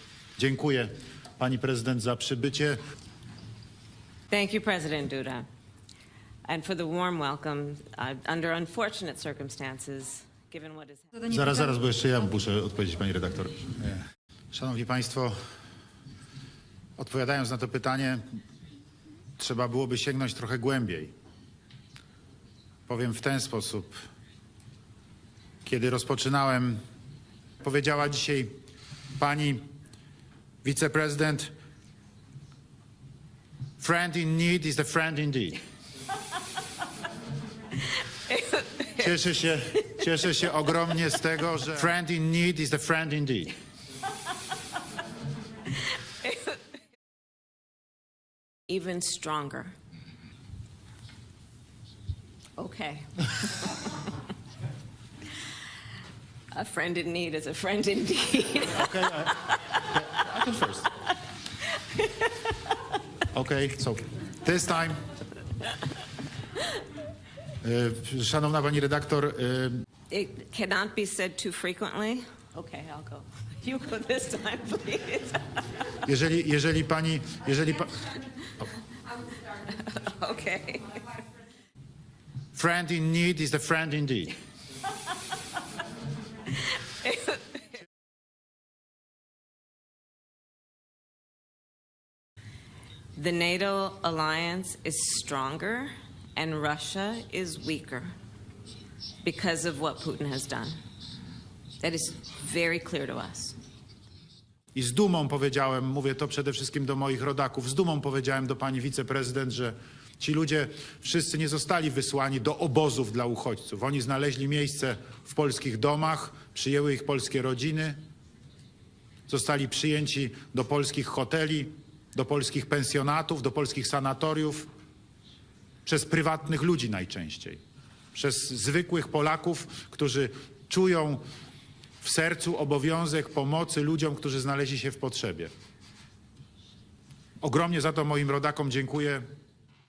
dziękuję pani prezydent za przybycie. Thank you, President Duda, and for the warm welcome uh, under unfortunate circumstances, given what is. Zaraz, zaraz, bo jeszcze ja muszę odpowiedzieć pani redaktor. Nie. Szanowni państwo, odpowiadając na to pytanie, trzeba byłoby sięgnąć trochę głębiej. Powiem w ten sposób. Kiedy rozpoczynałem, powiedziała dzisiaj pani wiceprezydent, friend in need is a friend indeed. Cieszę się, cieszę się ogromnie z tego, że friend in need is a friend indeed. Even stronger. Okay. a friend in need is a friend indeed. Okay, I, I can first. Okay, so this time. E, Szanowna pani redaktor, e, it cannot be said too frequently. Okay, I'll go. You go this time, please. jeżeli, jeżeli pani, jeżeli pa, okay. friend in need is a friend indeed. The NATO alliance is stronger and Russia is weaker because of what Putin has done. That is very clear to us. I z dumą powiedziałem, mówię to przede wszystkim do moich rodaków, z dumą powiedziałem do pani wiceprezydent, że ci ludzie wszyscy nie zostali wysłani do obozów dla uchodźców. Oni znaleźli miejsce w polskich domach, przyjęły ich polskie rodziny, zostali przyjęci do polskich hoteli, do polskich pensjonatów, do polskich sanatoriów, przez prywatnych ludzi najczęściej, przez zwykłych Polaków, którzy czują w sercu obowiązek pomocy ludziom, którzy znaleźli się w potrzebie. Ogromnie za to moim rodakom dziękuję.